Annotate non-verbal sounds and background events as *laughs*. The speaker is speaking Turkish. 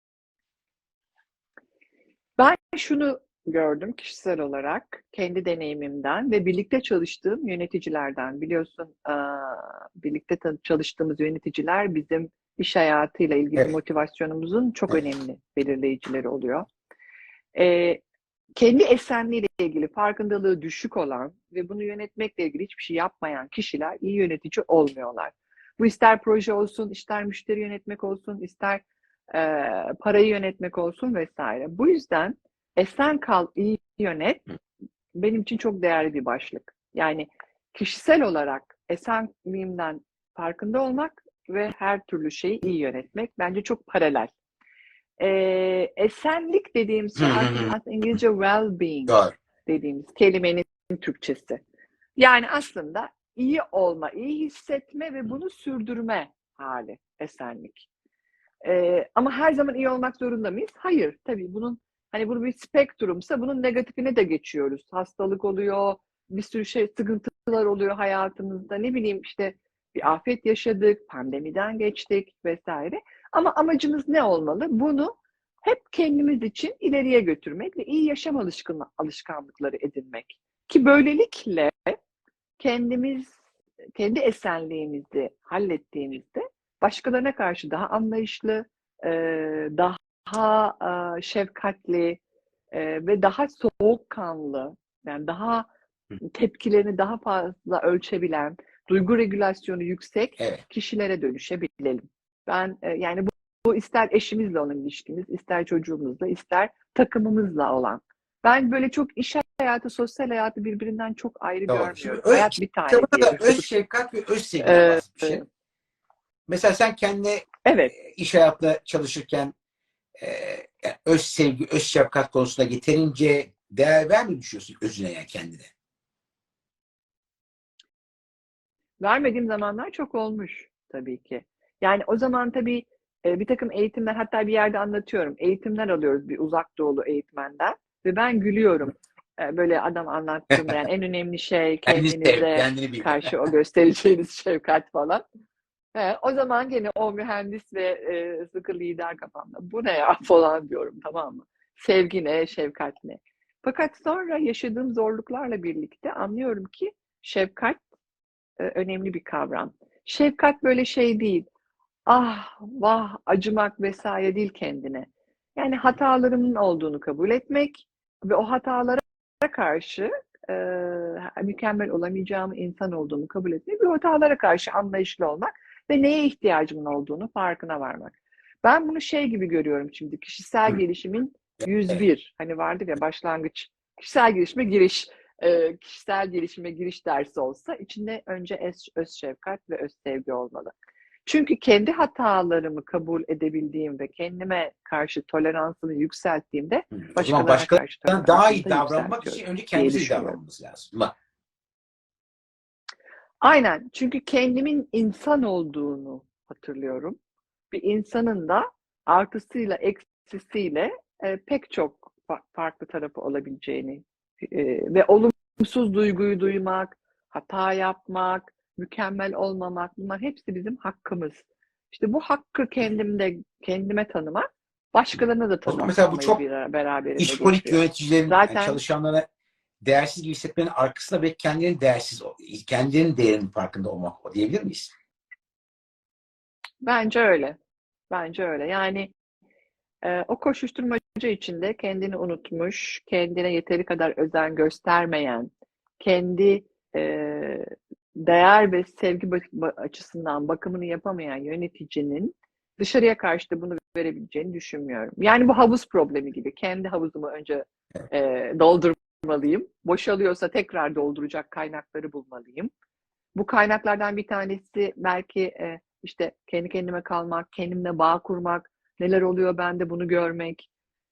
Ben şunu gördüm kişisel olarak kendi deneyimimden ve birlikte çalıştığım yöneticilerden. Biliyorsun birlikte çalıştığımız yöneticiler bizim iş hayatıyla ilgili Evet. motivasyonumuzun çok önemli belirleyicileri oluyor. Eee, kendi esenliğiyle ilgili farkındalığı düşük olan ve bunu yönetmekle ilgili hiçbir şey yapmayan kişiler iyi yönetici olmuyorlar. Bu ister proje olsun, ister müşteri yönetmek olsun, ister eee, parayı yönetmek olsun vesaire. Bu yüzden esen kal, iyi yönet benim için çok değerli bir başlık. Yani kişisel olarak esenliğimden farkında olmak ve her türlü şeyi iyi yönetmek bence çok paralel. Ee, esenlik dediğimiz şey aslında İngilizce well-being dediğimiz kelimenin Türkçesi. Yani aslında iyi olma, iyi hissetme ve bunu sürdürme hali esenlik. Ee, ama her zaman iyi olmak zorunda mıyız? Hayır. Tabii bunun hani bu bir spektrumsa bunun negatifine de geçiyoruz. Hastalık oluyor, bir sürü şey sıkıntılar oluyor hayatımızda. Ne bileyim işte bir afet yaşadık, pandemiden geçtik vesaire. Ama amacımız ne olmalı? Bunu hep kendimiz için ileriye götürmek ve iyi yaşam alışkın, alışkanlıkları edinmek. Ki böylelikle kendimiz, kendi esenliğimizi hallettiğimizde başkalarına karşı daha anlayışlı, e, daha e, şefkatli e, ve daha soğukkanlı, yani daha tepkilerini daha fazla ölçebilen, duygu regülasyonu yüksek Evet. kişilere dönüşebilelim. Ben e, yani bu, bu ister eşimizle olan ilişkimiz, ister çocuğumuzla, ister takımımızla olan. Ben böyle çok iş hayatı, sosyal hayatı birbirinden çok ayrı Doğru. görmüyorum. Öz- Hayat bir tane da öz şefkat ve öz sevgiden Ee, bahsetmişsin. Mesela sen kendi Evet. iş hayatında çalışırken e, yani öz sevgi, öz şefkat konusunda yeterince değer vermiyor düşünüyorsun özüne yani kendine? Vermediğim zamanlar çok olmuş tabii ki. Yani o zaman tabii e, bir takım eğitimler hatta bir yerde anlatıyorum. Eğitimler alıyoruz bir uzak doğulu eğitmenden ve ben gülüyorum. E, Böyle adam anlattığında yani en önemli şey *laughs* Kendini sev, kendinize kendini karşı o göstereceğiniz *laughs* şefkat falan. He, o zaman gene o mühendis ve e, sıkı lider kafamda. Bu ne ya *laughs* falan diyorum tamam mı? Sevgi ne, şefkat ne? Fakat sonra yaşadığım zorluklarla birlikte anlıyorum ki şefkat e, önemli bir kavram. Şefkat böyle şey değil. Ah, vah, acımak vesaire değil kendine. Yani hatalarımın olduğunu kabul etmek ve o hatalara karşı e, mükemmel olamayacağım insan olduğumu kabul etmek ve hatalara karşı anlayışlı olmak ve neye ihtiyacımın olduğunu farkına varmak. Ben bunu şey gibi görüyorum şimdi kişisel gelişimin 101 hani vardır ya başlangıç kişisel gelişime giriş e, kişisel gelişime giriş dersi olsa içinde önce öz, öz şefkat ve öz sevgi olmalı. Çünkü kendi hatalarımı kabul edebildiğim ve kendime karşı toleransımı yükselttiğimde başkalarına başkalarına karşı daha iyi davranmak için önce kendimize iyi davranmamız lazım. Bak, Aynen. Çünkü kendimin insan olduğunu hatırlıyorum. Bir insanın da artısıyla eksisiyle e, pek çok fa- farklı tarafı olabileceğini e, ve olumsuz duyguyu duymak, hata yapmak, mükemmel olmamak bunlar hepsi bizim hakkımız. İşte bu hakkı kendimde kendime tanımak başkalarına da zaman mesela bu çok bir, beraberinde işkolik yöneticilerin, Zaten- yani çalışanlara değersiz gibi hissetmenin arkasında ve kendilerinin değersiz, kendilerinin değerinin farkında olmak o diyebilir miyiz? Bence öyle. Bence öyle. Yani e, o koşuşturmaca içinde kendini unutmuş, kendine yeteri kadar özen göstermeyen, kendi e, değer ve sevgi açısından bakımını yapamayan yöneticinin dışarıya karşı da bunu verebileceğini düşünmüyorum. Yani bu havuz problemi gibi. Kendi havuzumu önce e, doldurmalıyım. Boşalıyorsa tekrar dolduracak kaynakları bulmalıyım. Bu kaynaklardan bir tanesi belki e, işte kendi kendime kalmak, kendimle bağ kurmak, neler oluyor bende bunu görmek.